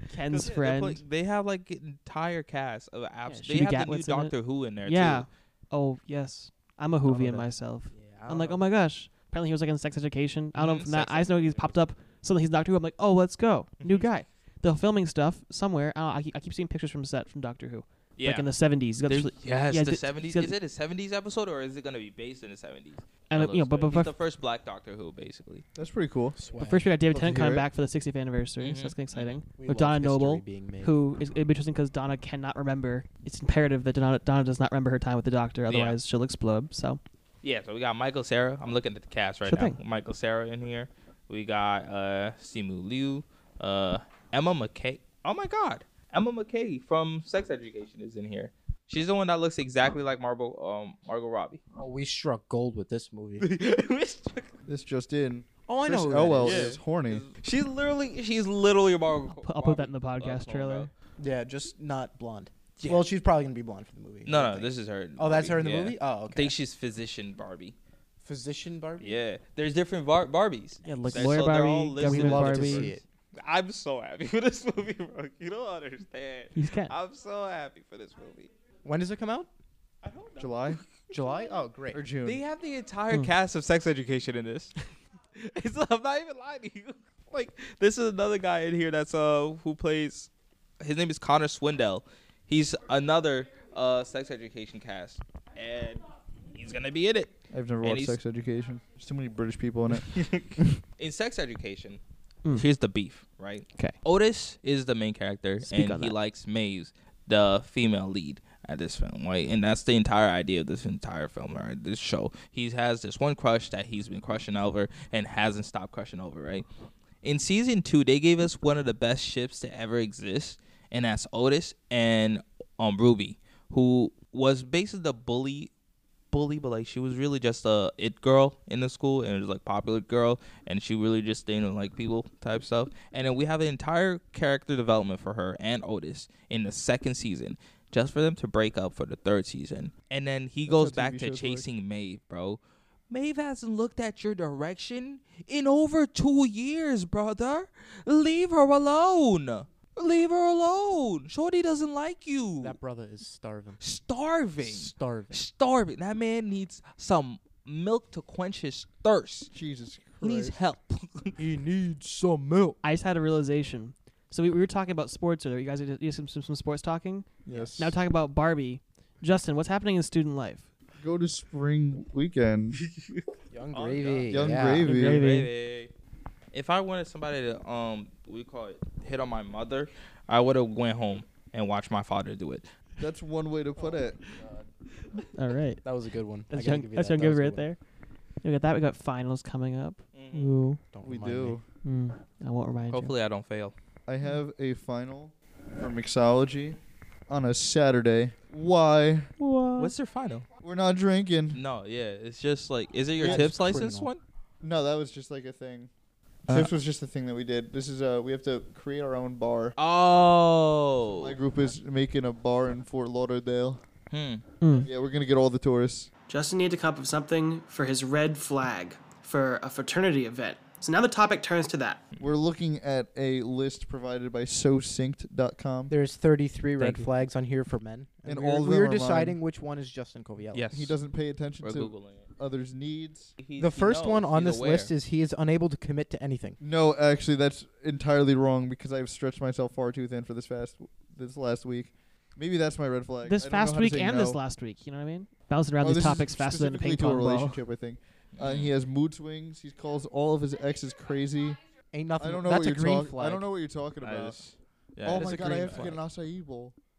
Ken's They- they friend. play- They, have like entire cast of apps. Judy they have the new Gatwit's in it. Doctor Who in there yeah. too. Oh yes, I'm a don't Hoovian know. myself. Yeah, I'm like, oh my gosh. Apparently he was like in Sex Education. I don't know Mhm, from that. Sex Mm-hmm. I just know he's popped up. So he's Doctor Who. I'm like, oh, let's go, new guy. The filming stuff somewhere. I, don't, I, keep, I keep seeing pictures from set from Doctor Who, yeah. like in the 70s. He's got this There's- really- yes, yeah, the th- seventies. he's got- Is it a seventies episode or is it gonna be based in the seventies? and, you know, but, but, he's but the first black Doctor Who, basically. That's pretty cool. But first, we got David Love to Tennant hear coming it. back for the 60th anniversary, Mhm. so that's gonna be exciting. We With love Donna history Noble, being made. who is it'd be interesting because Donna cannot remember. It's imperative that Donna, Donna does not remember her time with the Doctor, Yeah. otherwise she'll explode. So Yeah, so we got Michael Sarah. I'm looking at the cast right Sure now. thing. Michael Sarah in here. We got uh Simu Liu, uh Emma McKay. Oh my god. Emma McKay from Sex Education is in here. She's the one that looks exactly like Margot um Margot Robbie. Oh, we struck gold with this movie. This just in. oh, I Chris know. who that Elwell is. is horny. She's literally, she's literally Margot. Uh, put- I'll put that in the podcast come on, trailer. bro. Yeah, just not blonde. Yeah. Well, she's probably gonna be blonde for the movie. I No, no, think. this is her. in Oh, that's her in the Barbie, yeah. movie. Oh, I okay. think she's physician Barbie. Physician Barbie. Yeah, there's different bar- Barbies. yeah, like So lawyer they're all Barbie, listed government Love to Barbie. see it. I'm so happy for this movie, bro. You don't understand. He's cat. I'm so happy for this movie. When does it come out? I don't know. July July. Oh, great. or June? They have the entire Hmm. cast of Sex Education in this. it's, I'm not even lying to you. Like this is another guy in here that's uh who plays. His name is Connor Swindell. He's another uh Sex Education cast, and he's gonna be in it. I've never And watched he's- Sex Education. There's too many British people in it. in sex education, Mm. here's the beef, right? 'Kay. Otis is the main character, Speak on and he that. likes Maze, the female lead at this film, right? And that's the entire idea of this entire film, right? This show. He has this one crush that he's been crushing over and hasn't stopped crushing over, right? In season two, they gave us one of the best ships to ever exist, and that's Otis and um Ruby, who was basically the bully bully, but like she was really just a it girl in the school and it was like popular girl, and she really just stayed on like people type stuff. And then we have an entire character development for her and Otis in the second season, just for them to break up for the third season, and then he That's how goes TV back to shows work. chasing Maeve, bro. Maeve hasn't looked at your direction in over two years, brother. Leave her alone. Leave her alone. Shorty doesn't like you. That brother is starving. starving. Starving. Starving. That man needs some milk to quench his thirst. Jesus He needs Christ. help. He needs some milk. I just had a realization. So we, we were talking about sports earlier. You guys did did some, some, some sports talking. Yes. Now talking about Barbie. Justin, what's happening in student life? Go to spring weekend. Young Oh, gravy. Young yeah. gravy. Gravy. Baby. If I wanted somebody to um, we call it hit on my mother, I would have went home and watched my father do it. That's one way to put it. All right. That was a good one. I That's gotta young, give you that's that. young That was Gilbert a right good one. there. We got that. We got finals coming up. Mhm. Ooh. Don't We remind me. do. Mm, I won't remind Hopefully, I don't fail. I have a final for mixology on a Saturday. Why? you. What? What's their final? We're not drinking. No, yeah, it's just like, is it your That's tips license criminal. one? No, that was just like a thing. Uh, this was just a thing that we did. This is uh, we have to create our own bar. Oh. My group is making a bar in Fort Lauderdale. hmm. Mm. Yeah, we're gonna get all the tourists. Justin needed a cup of something for his red flag for a fraternity event. So now the topic turns to that. We're looking at a list provided by SoSynced.com. There's 33 red Thank you. flags on here for men, And we're, all of we're them are mine. deciding which one is Justin Coviello. Yes. He doesn't pay attention We're to googling it. others' needs. He- The he first one knows. on He's this aware. list is he is unable to commit to anything. No, actually, that's entirely wrong because I've stretched myself far too thin for this fast this last week. Maybe that's my red flag. This I don't know past how to week say and no. this last week. You know what I mean? Bouncing around Oh, these this is topics faster than a specifically ping to a pong ball. relationship, I think. Uh, he has mood swings. He calls all of his exes crazy. Ain't nothing. I don't know That's what a you're green talking. flag. I don't know what you're talking I about. just- yeah, oh it's my a god, I green have to flag. get an acai bowl.